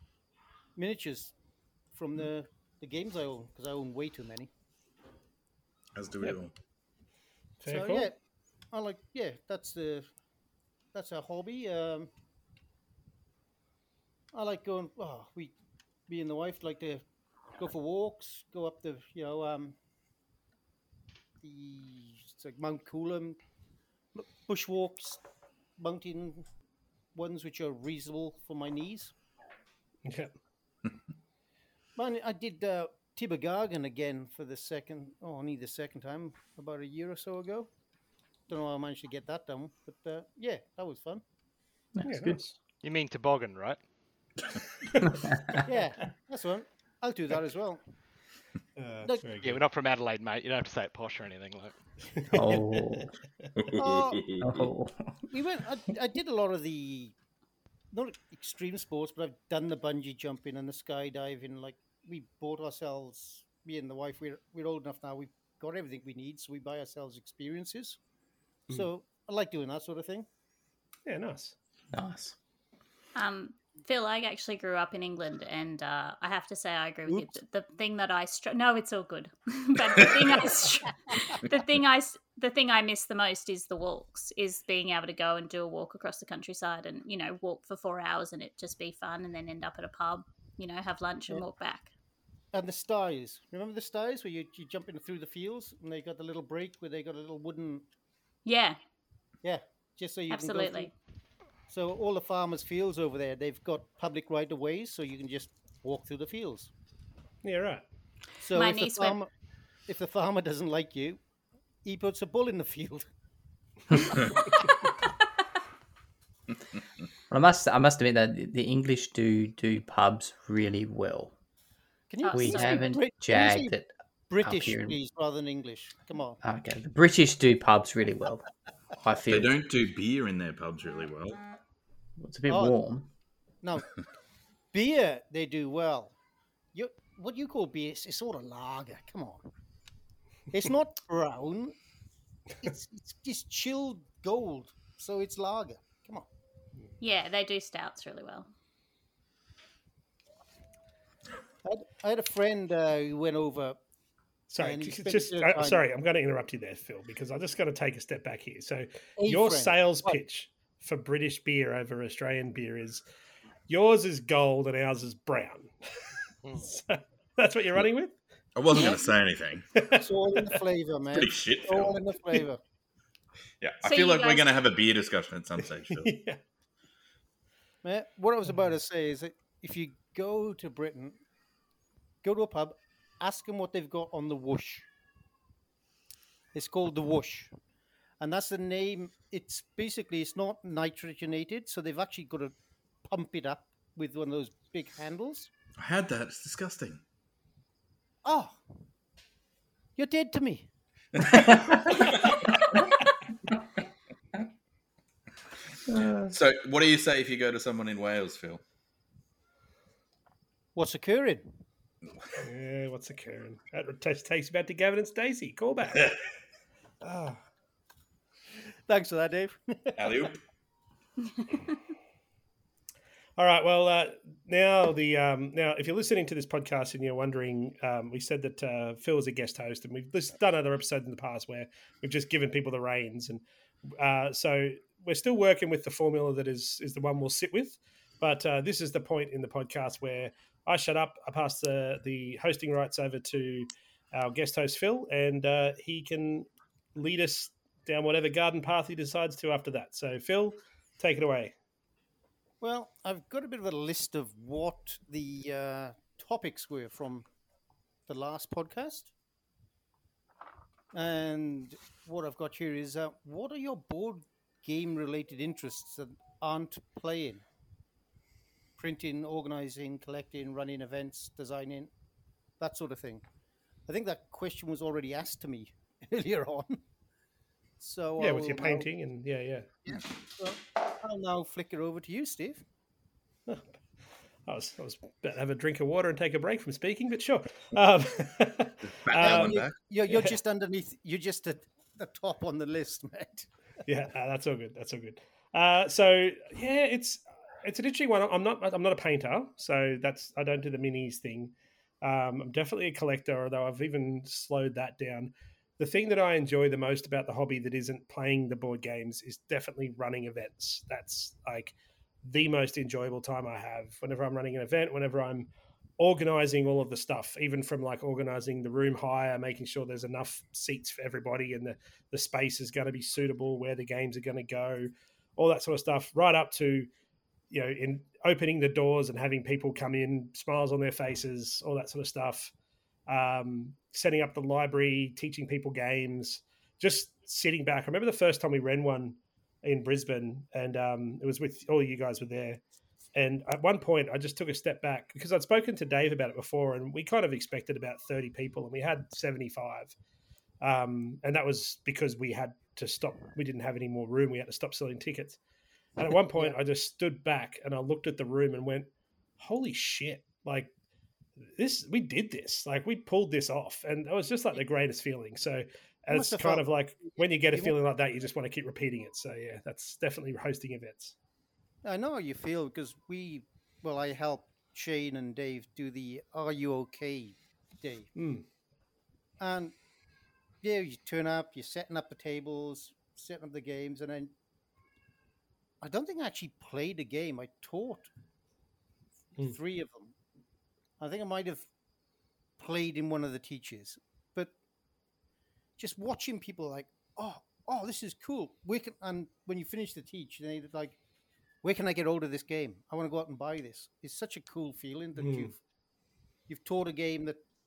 miniatures from the, the games I own because I own way too many. As do we Yep. all. Very so cool. yeah, I like yeah. That's the that's a hobby. Um, I like going. Oh, we, me and the wife like to go for walks. Go up the you know um, the it's like Mount Coolum, bushwalks, mountain ones which are reasonable for my knees. Yeah. Man, I did uh, Tibrogargan again for the second, oh, only the second time, about a year or so ago. Don't know how I managed to get that done, but uh, yeah, that was fun. Yeah, That's good. nice. You mean toboggan, right? Yeah, that's one. I'll do that as well. Uh, Look- Yeah, we're not from Adelaide, mate. You don't have to say it posh or anything. Like, Oh, Oh. oh. We went. I, I did a lot of the not extreme sports, but I've done the bungee jumping and the skydiving. Like we bought ourselves, me and the wife. We're we're old enough now. We've got everything we need, so we buy ourselves experiences. Mm. So I like doing that sort of thing. Yeah, nice. nice. Um, Phil, I actually grew up in England, and uh, I have to say I agree with Oops. you. The thing that I str- no, it's all good. but the thing I str- the thing I the thing I miss the most is the walks. Is being able to go and do a walk across the countryside, and you know, walk for four hours, and it just be fun, and then end up at a pub. You know, have lunch and Yeah. walk back. And the styes. Remember the styes where you you jump in through the fields and they got the little break where they got a little wooden Yeah, yeah, just so you can go absolutely. Through. So all the farmers' fields over there, they've got public right of ways, so you can just walk through the fields. Yeah, right. So My if the niece went- farmer, if the farmer doesn't like you, he puts a bull in the field. Well, I must I must admit that the- the English do do pubs really well. Can you Oh, We can you sorry. say haven't Brit- can you say jagged it. British, here in- please, rather than English. Come on. Okay, the British do pubs really well. I feel They don't do beer in their pubs really well. It's a bit Oh. warm. Now, beer they do well. You what you call beer? It's, it's sort of lager. Come on. It's not brown. It's, it's just chilled gold, so it's lager. Come on. Yeah, they do stouts really well. I had, I had a friend uh, who went over. Sorry, just, spent just a bit of uh, sorry, I'm going to interrupt you there, Phil, because I just got to take a step back here. So, A your friend. sales What? pitch for British beer over Australian beer is yours is gold and ours is brown. Hmm. so that's what you're running with? I wasn't going to say anything. It's all in the flavour, man. Pretty shit, It's all in the flavour. Yeah, I So feel you like we're going to have a beer discussion at some stage, Phil. yeah. Man, what I was about to say is that if you go to Britain, go to a pub, ask them what they've got on the whoosh. It's called the whoosh, and that's the name. It's basically it's not nitrogenated, so they've actually got to pump it up with one of those big handles. I had that. It's disgusting. Oh, you're dead to me. So, what do you say if you go to someone in Wales, Phil? What's occurring? Yeah, what's occurring? That takes takes you back to Gavin and Stacey. Call back. Ah. Thanks for that, Dave. Alley All right. Well, uh, now the um, now if you're listening to this podcast and you're wondering, um, we said that uh, Phil is a guest host, and we've done other episodes in the past where we've just given people the reins, and uh, so we're still working with the formula that is is the one we'll sit with. But uh, this is the point in the podcast where I shut up, I pass the the hosting rights over to our guest host Phil, and uh, he can lead us down whatever garden path he decides to after that. So, Phil, take it away. Well, I've got a bit of a list of what the uh, topics were from the last podcast. And what I've got here is uh, what are your board game related interests that aren't playing? Printing, organizing, collecting, running events, designing, that sort of thing. I think that question was already asked to me earlier on. So Yeah, I with your will now- painting and yeah, yeah. well, I'll now flick it over to you, Steve. I was, I was about to have a drink of water and take a break from speaking, but sure. Um, that um, one back. You're, you're Yeah. just underneath. You're just at the top on the list, mate. yeah, uh, that's all good. That's all good. Uh, so yeah, it's it's an interesting one. I'm not I'm not a painter, so that's I don't do the minis thing. Um, I'm definitely a collector, although I've even slowed that down. The thing that I enjoy the most about the hobby that isn't playing the board games is definitely running events. That's like the most enjoyable time I have whenever I'm running an event, whenever I'm organizing all of the stuff, even from like organizing the room hire, making sure there's enough seats for everybody and the, the space is going to be suitable, where the games are going to go, all that sort of stuff, right up to, you know, in opening the doors and having people come in, smiles on their faces, all that sort of stuff. Um, setting up the library, teaching people games, just sitting back. I remember the first time we ran one in Brisbane, and um, it was with all you guys were there. And at one point, I just took a step back because I'd spoken to Dave about it before, and we kind of expected about 30 people, and we had 75. Um, and that was because we had to stop, we didn't have any more room. We had to stop selling tickets. And at one point, I just stood back and I looked at the room and went, Holy shit. Like, this, we did this. Like, we pulled this off. And it was just like the greatest feeling. So, and it's kind felt- of like when you get a feeling like that, you just want to keep repeating it. So, yeah, that's definitely hosting events. I know how you feel because we, well, I helped Shane and Dave do the "Are You Okay" day, Mm. and yeah, you turn up, you're setting up the tables, setting up the games, and then I don't think I actually played a game. I taught Mm. three of them. I think I might have played in one of the teachers, but just watching people like, oh, oh, this is cool. Where can, and when you finish the teach, they like, where can I get hold of this game? I want to go out and buy this. It's such a cool feeling that Mm. you've you've taught a game that